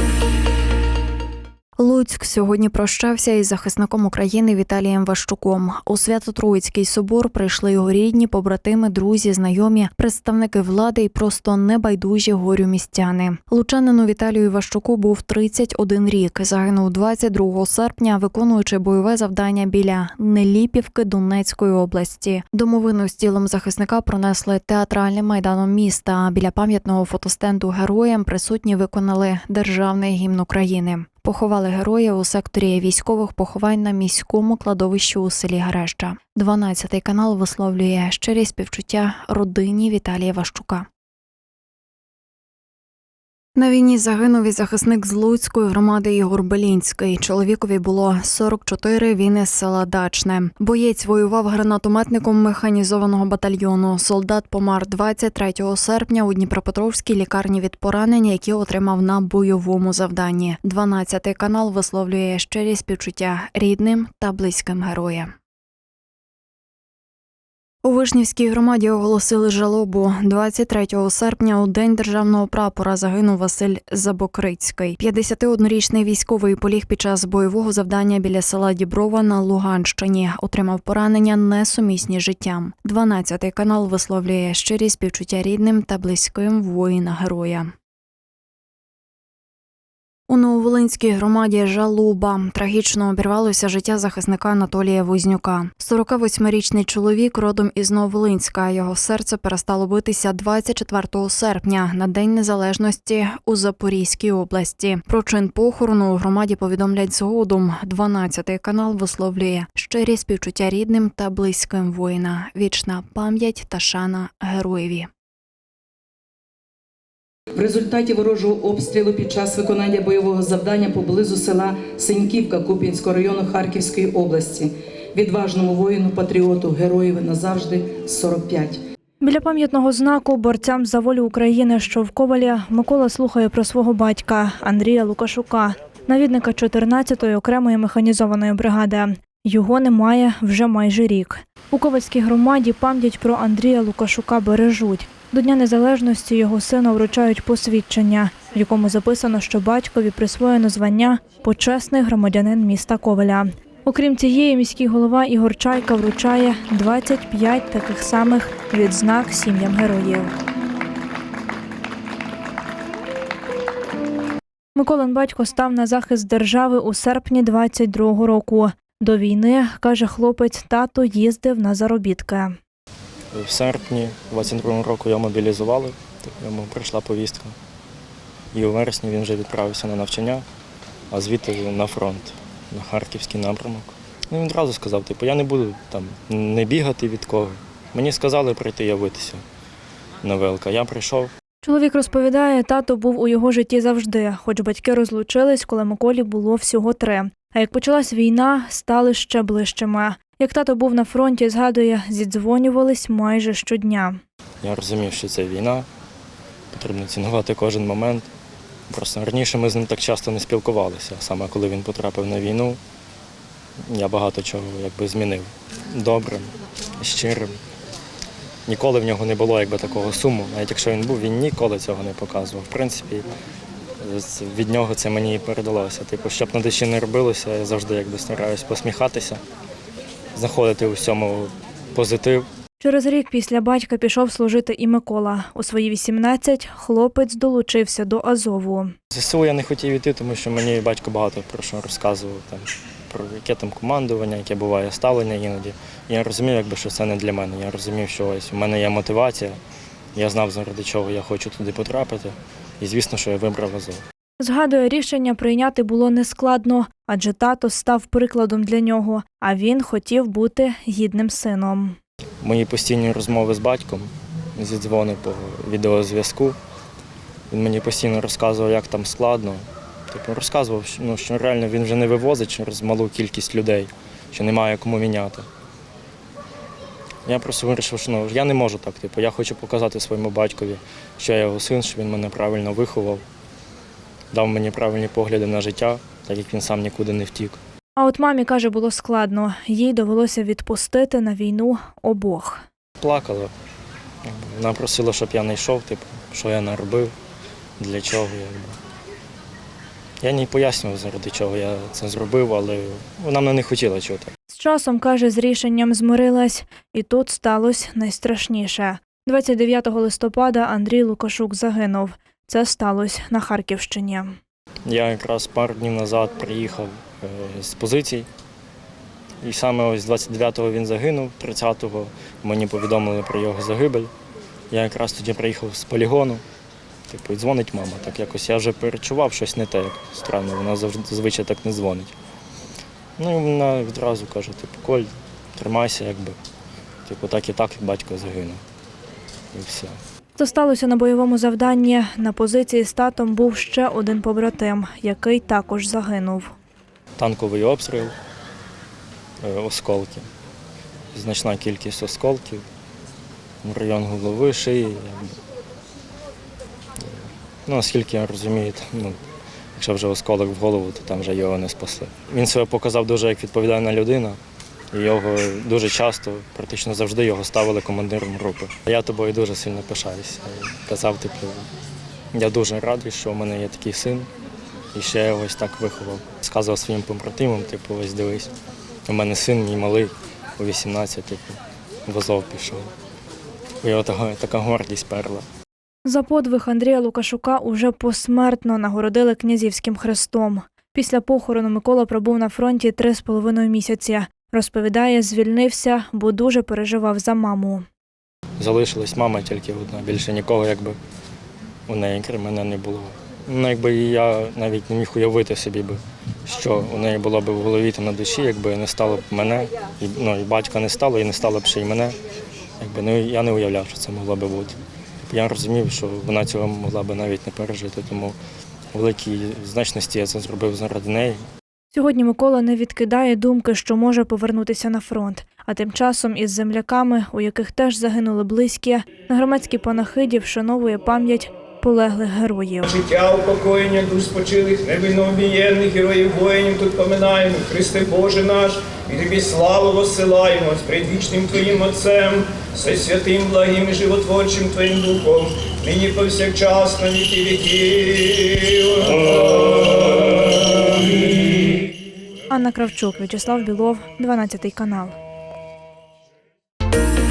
Луцьк сьогодні прощався із захисником України Віталієм Ващуком. У Свято-Троїцький собор прийшли його рідні, побратими, друзі, знайомі, представники влади і просто небайдужі горю містяни. Лучанину Віталію Ващуку був 31 рік. Загинув 22 серпня, виконуючи бойове завдання біля Неліпівки Донецької області. Домовину з тілом захисника пронесли театральним майданом міста. Біля пам'ятного фотостенду героям присутні виконали державний гімн України. Поховали героя у секторі військових поховань на міському кладовищі у селі Гареща. 12 канал висловлює щирі співчуття родині Віталія Ващука. На війні загинув і захисник з Луцької громади Ігор Белінський. Чоловікові було 44, він із села Дачне. Боєць воював гранатометником механізованого батальйону. Солдат помер 23 серпня у Дніпропетровській лікарні від поранення, які отримав на бойовому завданні. 12 канал висловлює щирі співчуття рідним та близьким героям. У Вишнівській громаді оголосили жалобу. 23 серпня у день державного прапора загинув Василь Забокрицький. 51-річний військовий поліг під час бойового завдання біля села Діброва на Луганщині. Отримав поранення несумісні з життям. 12 канал висловлює щирі співчуття рідним та близьким воїна героя. У Нововолинській громаді Жалуба трагічно обірвалося життя захисника Анатолія Вознюка. 48-річний чоловік родом із Нововолинська. Його серце перестало битися 24 серпня на День Незалежності у Запорізькій області. Про чин похорону у громаді повідомлять згодом. 12 канал висловлює щирі співчуття рідним та близьким воїна. Вічна пам'ять та шана героєві. В результаті ворожого обстрілу під час виконання бойового завдання поблизу села Синьківка Куп'янського району Харківської області. Відважному воїну, патріоту, героєві назавжди 45. Біля пам'ятного знаку борцям за волю України, що в Ковалі, Микола слухає про свого батька Андрія Лукашука, навідника 14-ї окремої механізованої бригади. Його немає вже майже рік. У Ковальській громаді пам'ять про Андрія Лукашука бережуть. До Дня Незалежності його сину вручають посвідчення, в якому записано, що батькові присвоєно звання почесний громадянин міста Ковеля. Окрім цієї, міський голова Ігор Чайка вручає 25 таких самих відзнак сім'ям героїв. Миколин батько став на захист держави у серпні 22-го року. До війни, каже хлопець, тато їздив на заробітки. В серпні 22 року його мобілізували, йому прийшла повістка. І у вересні він вже відправився на навчання, а звідти на фронт, на харківський напрямок. Ну, він одразу сказав, типу, я не буду там не бігати від кого. Мені сказали прийти явитися на ВЛК. Я прийшов, Чоловік розповідає, тато був у його житті завжди, хоч батьки розлучились, коли Миколі було всього три. А як почалась війна, стали ще ближчими. Як тато був на фронті, згадує, зідзвонювались майже щодня. Я розумів, що це війна, потрібно цінувати кожен момент. Просто раніше ми з ним так часто не спілкувалися. Саме коли він потрапив на війну, я багато чого якби змінив. Добрим, щирим. Ніколи в нього не було якби, такого суму. Навіть якщо він був, він ніколи цього не показував. В принципі, від нього це мені і передалося. Типу, щоб на душі не робилося, я завжди якби стараюсь посміхатися, знаходити у всьому позитив. Через рік після батька пішов служити і Микола. У свої 18 хлопець долучився до Азову. ЗСУ я не хотів йти, тому що мені батько багато про що розказував там, про яке там командування, яке буває ставлення іноді. Я розумів, якби, що це не для мене. Я розумів, що ось у мене є мотивація. Я знав, заради чого я хочу туди потрапити. І звісно, що я вибрав Азов. Згадує, рішення прийняти було нескладно, адже тато став прикладом для нього, а він хотів бути гідним сином. Мої постійні розмови з батьком зі дзвони по відеозв'язку. Він мені постійно розказував, як там складно. Типу, розказував, ну, що реально він вже не вивозить через малу кількість людей, що немає кому міняти. Я просто вирішив, що ну, я не можу так. Типу, я хочу показати своєму батькові, що я його син, що він мене правильно виховав, дав мені правильні погляди на життя, так як він сам нікуди не втік. А от мамі каже, було складно. Їй довелося відпустити на війну обох. плакала. Вона просила, щоб я не йшов, типу, що я наробив, для чого. Якби. Я не пояснював, заради чого я це зробив, але вона мене не хотіла чути. З часом, каже, з рішенням змирилась, і тут сталося найстрашніше. 29 листопада Андрій Лукашук загинув. Це сталося на Харківщині. Я якраз пару днів назад приїхав е, з позицій. І саме ось 29-го він загинув, 30-го мені повідомили про його загибель. Я якраз тоді приїхав з полігону. Типу, дзвонить мама. Так якось я вже перечував щось не те, як странно, вона зазвичай так не дзвонить. Ну і вона відразу каже, типу, Коль, тримайся, якби. Типу, так і так батько загинув. І все. Це сталося на бойовому завданні. На позиції з татом був ще один побратим, який також загинув. танковий обстріл, е, осколки. Значна кількість осколків, район голови, шиї. Ну, наскільки я розумію, ну, якщо вже осколок в голову, то там вже його не спасли. Він себе показав дуже як відповідальна людина, його дуже часто, практично завжди його ставили командиром групи. Я тобою дуже сильно пишаюся. Казав, типу, я дуже радий, що в мене є такий син. І ще я його ось так виховав. Сказував своїм побратимам, типу, ось дивись, у мене син мій малий, у 18, типу, в Азов пішов. І його така, така гордість перла. За подвиг Андрія Лукашука уже посмертно нагородили князівським хрестом. Після похорону Микола пробув на фронті три з половиною місяці. Розповідає, звільнився, бо дуже переживав за маму. Залишилась мама тільки одна, більше нікого, якби у неї крім мене не було. Ну, якби я навіть не міг уявити собі, би, що у неї було б в голові та на душі, якби не стало б мене, і, ну, і батька не стало, і не стало б ще й мене. Якби, ну, я не уявляв, що це могло би бути. Я розумів, що вона цього могла б навіть не пережити, тому в великій значності я це зробив заради неї. Сьогодні Микола не відкидає думки, що може повернутися на фронт. А тим часом із земляками, у яких теж загинули близькі, на громадській панахиді вшановує пам'ять полеглих героїв. Життя упокоєння душ спочилих, невинно обієнних героїв воїнів тут поминаємо. Христе Боже наш, і тобі славу розсилаємо з предвічним Твоїм Отцем, все святим, благим і животворчим Твоїм Духом, нині повсякчас на віки віків. Анна Кравчук, В'ячеслав Білов, 12 канал.